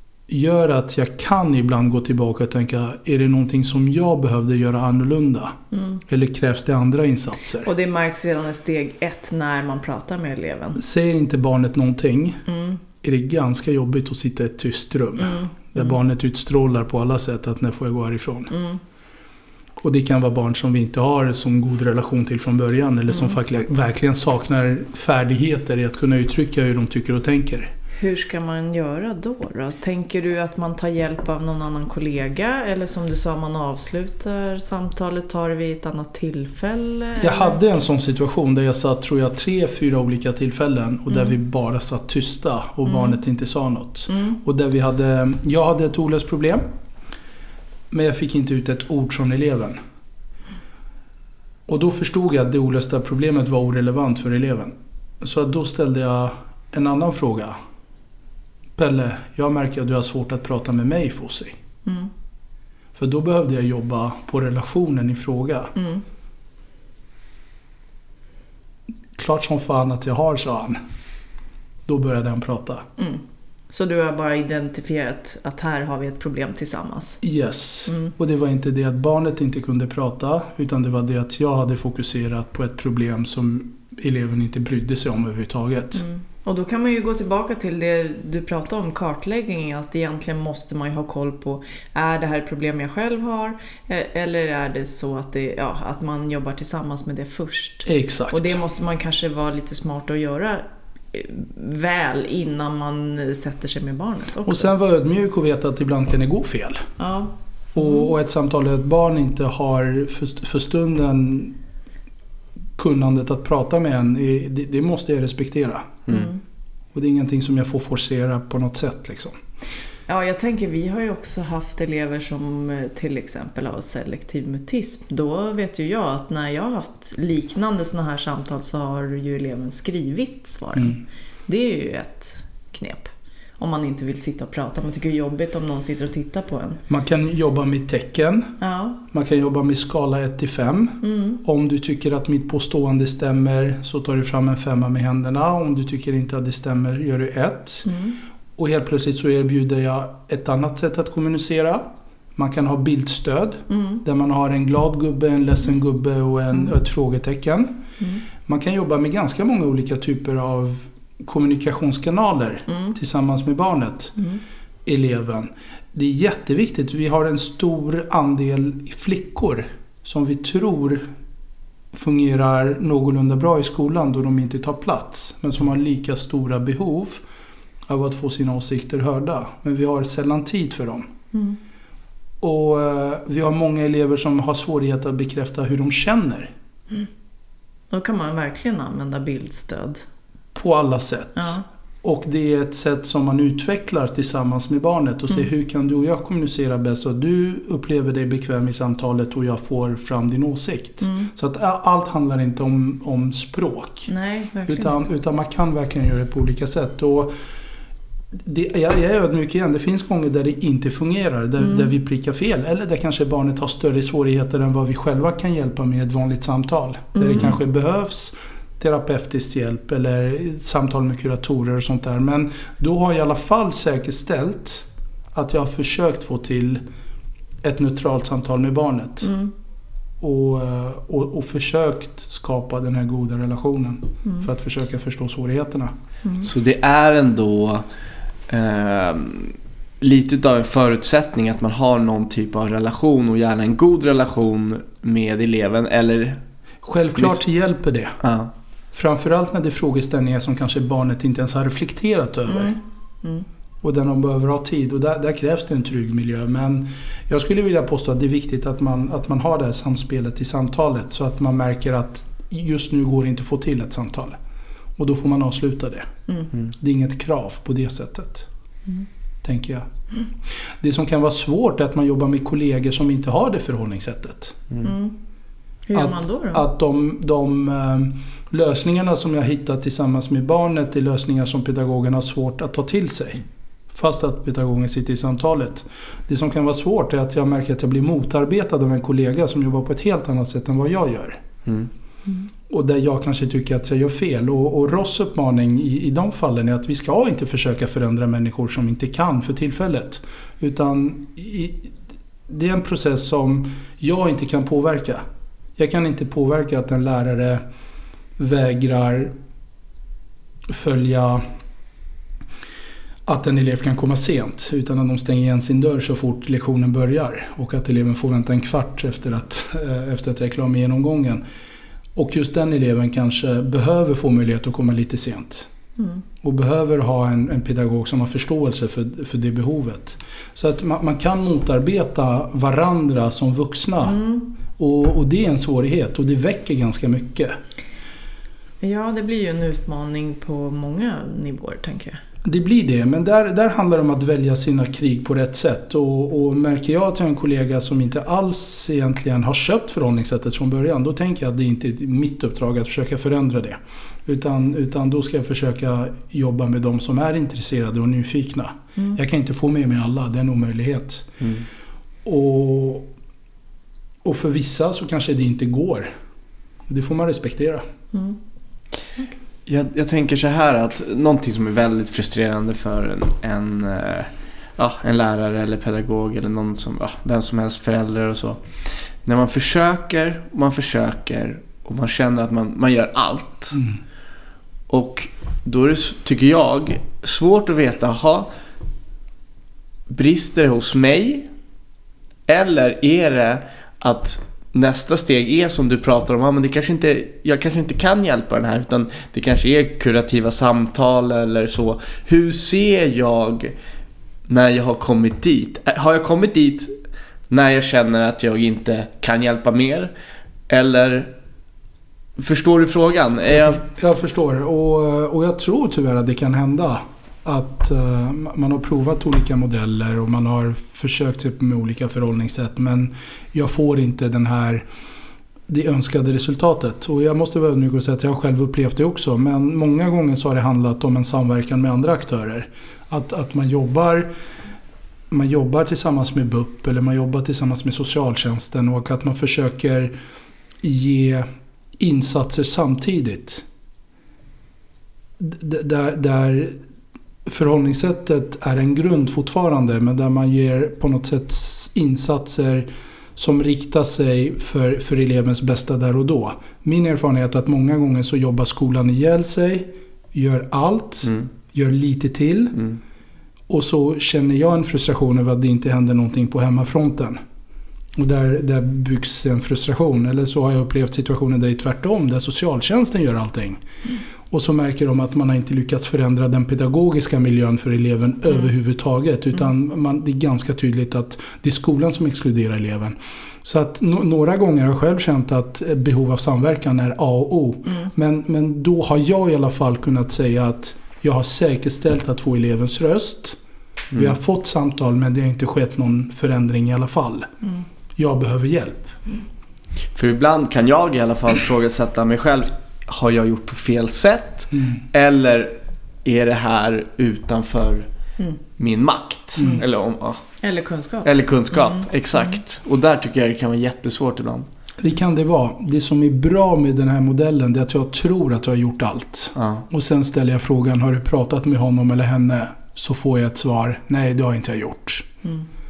gör att jag kan ibland gå tillbaka och tänka, är det någonting som jag behövde göra annorlunda? Mm. Eller krävs det andra insatser? Och det märks redan i steg ett när man pratar med eleven. Säger inte barnet någonting Mm. är det ganska jobbigt att sitta i ett tyst rum. Mm. Där barnet utstrålar på alla sätt att när får jag gå härifrån? Mm. Och det kan vara barn som vi inte har så god relation till från början. Eller som Mm. faktiskt verkligen saknar färdigheter i att kunna uttrycka hur de tycker och tänker. Hur ska man göra då, då? Tänker du att man tar hjälp av någon annan kollega? Eller som du sa, man avslutar samtalet, tar det vid ett annat tillfälle? Jag hade en sån situation där jag satt, tror jag, tre, fyra olika tillfällen och där Mm. vi bara satt tysta och Mm. barnet inte sa något. Mm. Och där vi hade, jag hade ett olöst problem. Men jag fick inte ut ett ord från eleven. Och då förstod jag att det olösta problemet var orelevant för eleven. Så då ställde jag en annan fråga. Pelle, jag märker att du har svårt att prata med mig Fossi. Mm. För då behövde jag jobba på relationen i fråga. Mm. Klart som fan att jag har, sa han. Då började han prata. Mm. Så du har bara identifierat att här har vi ett problem tillsammans? Yes. Mm. Och det var inte det att barnet inte kunde prata utan det var det att jag hade fokuserat på ett problem som eleven inte brydde sig om överhuvudtaget. Mm. Och då kan man ju gå tillbaka till det du pratade om, kartläggning, att egentligen måste man ju ha koll på, är det här ett problem jag själv har? Eh, Eller är det så att, det, ja, att man jobbar tillsammans med det först? Exakt. Och det måste man kanske vara lite smart att göra eh, väl innan man sätter sig med barnet också. Och sen vara ödmjuk och veta att ibland kan det gå fel. ja. Och, och ett samtal där ett barn inte har för, stunden kunnandet att prata med en, det, det måste jag respektera. Mm. Och det är ingenting som jag får forcera på något sätt. Liksom. Ja, jag tänker vi har ju också haft elever som eh, till exempel har selektiv mutism. Då vet ju jag att när jag har haft liknande sådana här samtal så har ju eleven skrivit svaren. Mm. Det är ju ett knep. Om man inte vill sitta och prata. Man tycker det är jobbigt om någon sitter och tittar på en. Man kan jobba med tecken. Ja. Man kan jobba med skala 1 till 5. Mm. Om du tycker att mitt påstående stämmer så tar du fram en femma med händerna. Om du tycker inte att det stämmer gör du ett. Mm. Och helt plötsligt så erbjuder jag ett annat sätt att kommunicera. Man kan ha bildstöd. Mm. Där man har en glad gubbe, en ledsen gubbe och en, Mm. ett frågetecken. Mm. Man kan jobba med ganska många olika typer av kommunikationskanaler Mm. tillsammans med barnet, Mm. eleven. Det är jätteviktigt. Vi har en stor andel flickor som vi tror fungerar någorlunda bra i skolan då de inte tar plats. Men som har lika stora behov av att få sina åsikter hörda. Men vi har sällan tid för dem. Mm. Och eh, vi har många elever som har svårighet att bekräfta hur de känner. Då kan man verkligen använda bildstöd. På alla sätt. Ja. Och det är ett sätt som man utvecklar tillsammans med barnet och ser Mm. hur kan du och jag kommunicera bäst så att du upplever dig bekväm i samtalet och jag får fram din åsikt. Mm. Så att allt handlar inte om, om språk. Nej, Utan, utan man kan verkligen göra det på olika sätt. Och det, jag, jag är ödmjuk igen. Det finns gånger där det inte fungerar. Där, Mm. där vi prickar fel. Eller där kanske barnet har större svårigheter än vad vi själva kan hjälpa med ett vanligt samtal. Där Mm. det kanske behövs terapeutisk hjälp eller samtal med kuratorer och sånt där. Men då har jag i alla fall säkerställt att jag har försökt få till ett neutralt samtal med barnet. Mm. Och, eh, och, och försökt skapa den här goda relationen. Mm. För att försöka förstå svårigheterna. Mm. Så det är ändå ehm, lite utav en förutsättning att man har någon typ av relation och gärna en god relation med eleven eller Självklart hjälper det. ja. Framförallt när det är frågeställningar som kanske barnet inte ens har reflekterat över. Mm. Mm. Och där de behöver ha tid. Och där, där krävs det en trygg miljö. Men jag skulle vilja påstå att det är viktigt att man, att man har det här samspelet i samtalet. Så att man märker att just nu går det inte att få till ett samtal. Och då får man avsluta det. Mm. Mm. Det är inget krav på det sättet. Mm. Tänker jag. Det som kan vara svårt är att man jobbar med kollegor som inte har det förhållningssättet. Hur gör att, man då? då? Att de, de eh, lösningarna som jag hittat tillsammans med barnet är lösningar som pedagogen har svårt att ta till sig. Fast att pedagogen sitter i samtalet. Det som kan vara svårt är att jag märker att jag blir motarbetad av en kollega som jobbar på ett helt annat sätt än vad jag gör. Mm. Mm. Och där jag kanske tycker att jag gör fel. Och, och Ross uppmaning i, i de fallen är att vi ska inte försöka förändra människor som inte kan för tillfället. Utan i, det är en process som jag inte kan påverka. Jag kan inte påverka att en lärare vägrar följa att en elev kan komma sent utan att de stänger igen sin dörr så fort lektionen börjar. Och att eleven får vänta en kvart efter att, eh, efter att jag är klar med genomgången. Och just den eleven kanske behöver få möjlighet att komma lite sent. Mm. Och behöver ha en, en pedagog som har förståelse för, för det behovet. Så att man, man kan motarbeta varandra som vuxna. Mm. Och, och det är en svårighet och det väcker ganska mycket. Ja, det blir ju en utmaning på många nivåer, tänker jag. Det blir det, men där, där handlar det om att välja sina krig på rätt sätt. Och, och märker jag att jag har en kollega som inte alls egentligen har köpt förhållningssättet från början, då tänker jag att det inte är mitt uppdrag att försöka förändra det. Utan, utan då ska jag försöka jobba med de som är intresserade och nyfikna. Mm. Jag kan inte få med mig alla, det är en omöjlighet. Mm. Och, och för vissa så kanske det inte går. Och Det får man respektera. Mm. Jag, jag tänker så här att någonting som är väldigt frustrerande för en, en, eh, ja, en lärare eller pedagog eller någon som, ja, vem som helst, föräldrar och så. När man försöker, man försöker och man känner att man, man gör allt. Mm. Och då är det, tycker jag, svårt att veta, ha brister det hos mig? Eller är det att nästa steg är som du pratar om, ja, men det kanske inte, jag kanske inte kan hjälpa den här utan det kanske är kurativa samtal eller så. Hur ser jag när jag har kommit dit? Har jag kommit dit när jag känner att jag inte kan hjälpa mer? Eller Förstår du frågan? Jag... Jag förstår och, och jag tror tyvärr att det kan hända. Att uh, man har provat olika modeller och man har försökt sig med olika förhållningssätt men jag får inte den här det önskade resultatet. Och jag måste vara ödmjuk och säga att jag har själv upplevt det också. Men många gånger så har det handlat om en samverkan med andra aktörer. Att, att man jobbar man jobbar tillsammans med BUP eller man jobbar tillsammans med socialtjänsten och att man försöker ge insatser samtidigt. D- Där, där förhållningssättet är en grund fortfarande men där man ger på något sätt insatser som riktar sig för, för elevens bästa där och då. Min erfarenhet är att många gånger så jobbar skolan ihjäl sig, gör allt, Mm, gör lite till mm, och så känner jag en frustration över att det inte händer någonting på hemmafronten. Och där, där byggs en frustration. Eller så har jag upplevt situationer där det är tvärtom, där socialtjänsten gör allting. Och så märker de att man har inte lyckats förändra den pedagogiska miljön för eleven överhuvudtaget. Utan man, det är ganska tydligt att det är skolan som exkluderar eleven. Så att no, några gånger har jag själv känt att eh, behov av samverkan är A och O. Men, men då har jag i alla fall kunnat säga att jag har säkerställt att få elevens röst. Vi har fått samtal men det har inte skett någon förändring i alla fall. Mm. Jag behöver hjälp. För ibland kan jag i alla fall frågasätta mig själv. Har jag gjort på fel sätt? Mm. Eller är det här utanför Mm. min makt? Mm. Eller, om, ja, Eller kunskap. eller kunskap, Mm. exakt. Och där tycker jag det kan vara jättesvårt ibland. Det kan det vara. Det som är bra med den här modellen det är att jag tror att jag har gjort allt. Ja. Och sen ställer jag frågan, har du pratat med honom eller henne? Så får jag ett svar, nej det har inte jag gjort.